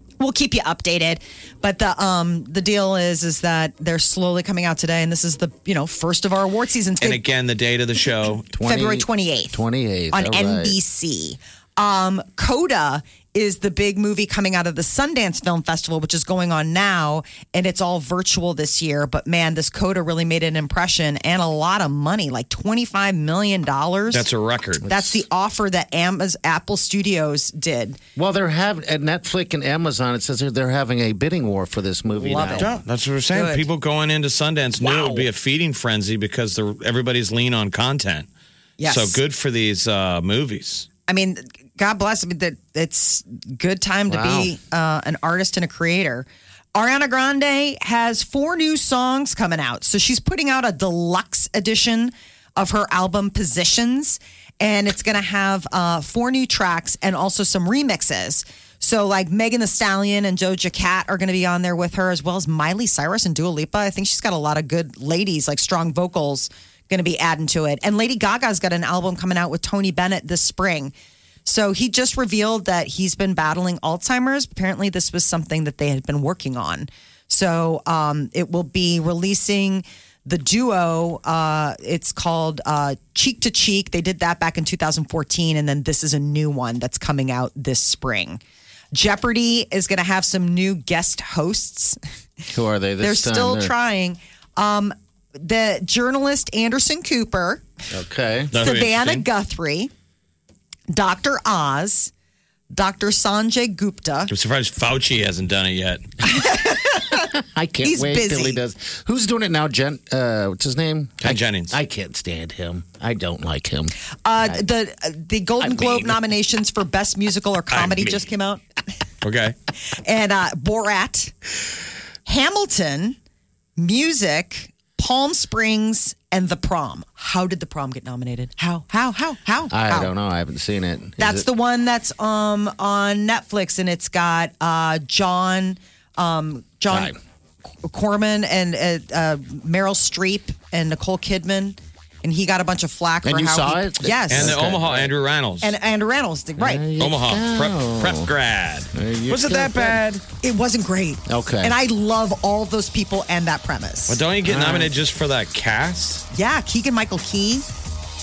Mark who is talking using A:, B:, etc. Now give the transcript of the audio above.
A: We'll keep you updated, but the um the deal is is that they're slowly coming out today, and this is the you know first of our award seasons.
B: And again, the date of the show
A: February 28th.
C: 28th.
A: on
C: all right.
A: NBC. Um, Coda is the big movie coming out of the Sundance Film Festival, which is going on now, and it's all virtual this year. But man, this Coda really made an impression and a lot of money, like twenty-five million dollars.
B: That's a record.
A: That's the offer that Amaz- Apple Studios did.
C: Well, they're have at Netflix and Amazon. It says they're- they're having a bidding war for this movie
A: Love
C: now.
A: it.
B: Yeah, that's what we're saying.
A: Good.
B: People going into Sundance knew it would be a feeding frenzy because they're, everybody's lean on content.
A: Yes.
B: So good for these uh, movies.
A: I mean, God bless. I mean, that it's good time to be uh, an artist and a creator. Ariana Grande has four new songs coming out, so she's putting out a deluxe edition of her album Positions, and it's going to have uh, four new tracks and also some remixes. So, like Megan The Stallion and Joja Cat are going to be on there with her, as well as Miley Cyrus and Dua Lipa. I think she's got a lot of good ladies, like strong vocals, going to be adding to it. And Lady Gaga's got an album coming out with Tony Bennett this spring. So he just revealed that he's been battling Alzheimer's. Apparently, this was something that they had been working on. So um, it will be releasing the duo. Uh, it's called uh, Cheek to Cheek. They did that back in 2014. And then this is a new one that's coming out this spring. Jeopardy is going to have some new guest hosts.
C: Who are they? This
A: They're
C: time?
A: still trying. Um, the journalist Anderson Cooper.
C: Okay.
A: Savannah Guthrie, Dr. Oz, Dr. Sanjay Gupta.
B: I'm surprised Fauci hasn't done it yet.
C: I can't
A: He's
C: wait till
A: busy.
C: he does. Who's doing it now? Jen, uh, what's his name?
B: Ken Jennings.
C: I can't stand him. I don't like him.
A: Uh, the the Golden
C: I
A: Globe
C: mean-
A: nominations for Best Musical or Comedy
C: mean.
A: just came out,
B: Okay.
A: and uh, Borat, Hamilton, Music, Palm Springs, and The Prom. How did The Prom get nominated? How how how how?
C: I
A: how?
C: don't know. I haven't seen it. Is
A: Oh. That's
C: it-
A: the one that's um on Netflix, and it's got uh John um John
C: Right.
A: C- Corman and uh, uh, Meryl Streep and Nicole Kidman, and he got a bunch of flack
B: And
A: for
B: you
A: how
B: saw
A: he,
B: it?
A: Yes,
B: And the Omaha Andrew Reynolds.
A: and uh, Andrew Reynolds, right?
B: Omaha prep, prep grad. Was it that bad?
A: It wasn't great.
B: Okay.
A: and I love all those people and that premise.
B: Well, don't you get nominated just for that cast?
A: Yeah, Keegan Michael Key.